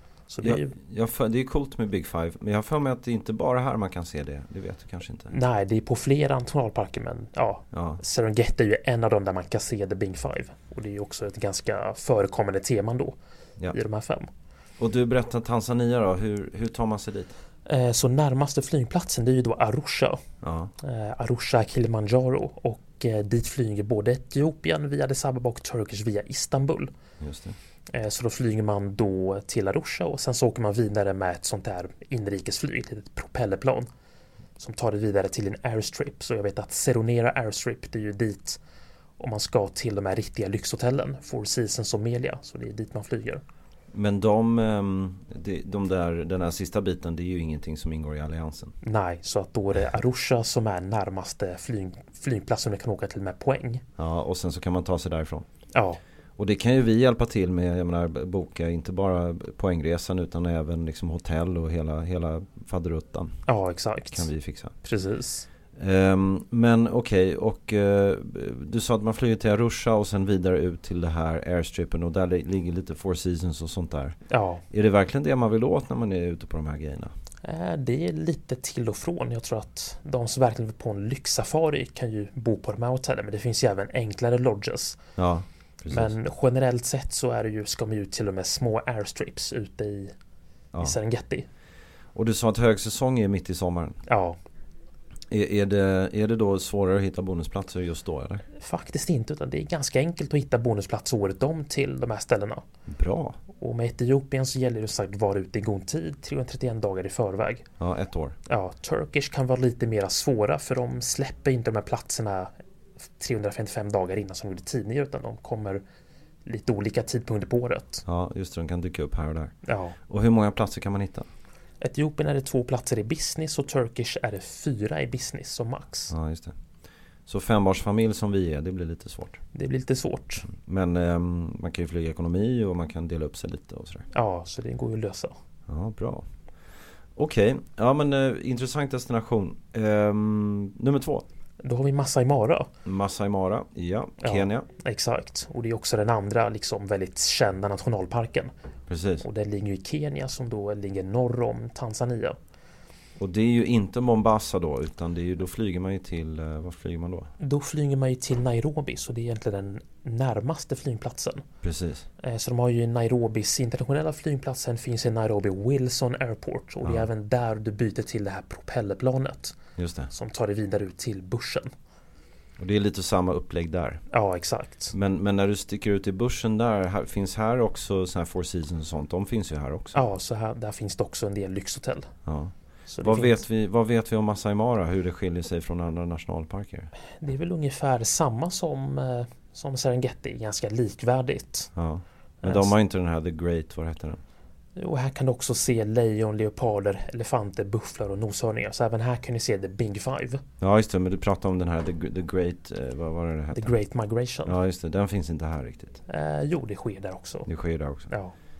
Så det är Jag, ju, jag för, det är coolt med Big Five, men jag har för mig att det är inte bara här man kan se det. Det vet du kanske inte. nej, det är på flera nationalparker men ja, Ja, Serengeti är ju en av dem där man kan se The Big Five. Och det är ju också ett ganska förekommande tema då ja. i de här fem. Och du berättade Tanzania då, hur, hur tar man sig dit? Eh, Så närmaste flygplatsen det är ju då Arusha. Ja, eh, Arusha Kilimanjaro och eh, dit flyger både Etiopien via Addis Abeba och Turkish via Istanbul. just det. Eh, Så då flyger man då till Arusha och sen så åker man vidare med ett sånt här inrikesflyg, ett litet propellerplan. som tar dig vidare till din airstrip. Så jag vet att Seronera airstrip, det är ju dit om man ska till de här riktiga lyxhotellen, Four Seasons och Melia, så det är dit man flyger. Men de, ehm, de, de där, den här sista biten det är ju ingenting som ingår i alliansen. Nej, så att då är det Arusha som är närmaste flyg, flygplats som du kan åka till med poäng. Ja, och sen så kan man ta sig därifrån. Ja, Och det kan ju vi hjälpa till med, jag menar b- boka inte bara poängresan utan även liksom hotell och hela, hela faderuttan ja exakt. kan vi fixa. Precis. Ehm, men okej, och eh, du sa att man flyger till Arusha och sen vidare ut till det här airstripen och där li- ligger lite Four Seasons och sånt där. Ja, Är det verkligen det man vill åt när man är ute på de här grejerna? eh, det är lite till och från. Jag tror att de som verkligen vill på en lyxsafari kan ju bo på de här hotellen, men det finns ju även enklare lodges. Ja, precis. Men generellt sett så är det ju, ska man ju till och med små airstrips ute i, ja. i Serengeti. Och du sa att högsäsong är mitt i sommaren. Ja, Är, är, det, är det då svårare att hitta bonusplatser just då eller? faktiskt inte, utan det är ganska enkelt att hitta bonusplats året om till de här ställena. Bra. Och med Etiopien så gäller det som sagt att vara ute i god tid, 331 dagar i förväg. Ja, ett år. Ja, Turkish kan vara lite mera svåra för de släpper inte de här platserna 355 dagar innan som de gjorde tidigare utan de kommer lite olika tidpunkter på året. Ja, just det. De kan dyka upp här och där. Ja. Och hur många platser kan man hitta? Etiopien är det två platser i business och Turkish är det fyra i business som max. Ja, just det. Så fembarnsfamilj som vi är, det blir lite svårt. Det blir lite svårt. Men ehm, man kan ju flyga ekonomi och man kan dela upp sig lite och sådär. Ja, så det går ju att lösa. Ja, bra. Okej, ja men eh, intressant destination. Ehm, nummer två. Då har vi Masai Mara. Masai Mara, ja, Ja. Kenya. Exakt. Och det är också den andra liksom väldigt kända nationalparken. Precis. Och den ligger ju i Kenya som då ligger norr om Tanzania. Och det är ju inte Mombasa då, utan det är ju, då flyger man ju till, eh, var flyger man då? Då flyger man ju till Nairobi så det är egentligen den närmaste flygplatsen. Precis. Eh, Så de har ju Nairobis internationella flygplatsen finns i Nairobi Wilson Airport och det är Ja. även där du byter till det här propellerplanet Just det. som tar dig vidare ut till börsen. Och det är lite samma upplägg där. Ja, exakt. Men, men när du sticker ut i börsen där, här, finns här också sådana här Four Seasons och sånt? De finns ju här också. Ja, så här, där finns det också en del lyxhotell. Ja. Så det, Vad, finns, vet vi, vad vet vi om Masai Mara? Hur det skiljer sig från andra nationalparker? det är väl ungefär samma som, eh, som Serengeti, ganska likvärdigt. Ja. Men Eh, de har ju inte den här The Great, vad heter den? Och här kan du också se lejon, leoparder, elefanter, bufflar och noshörningar. Så även här kan ni se the big five, Ja just det, men du pratade om den här The, Gr- the Great, eh, vad var det det the hette? great migration. Ja just det, den finns inte här riktigt. Eh, jo, det sker där också. Det sker ju där också. Ja,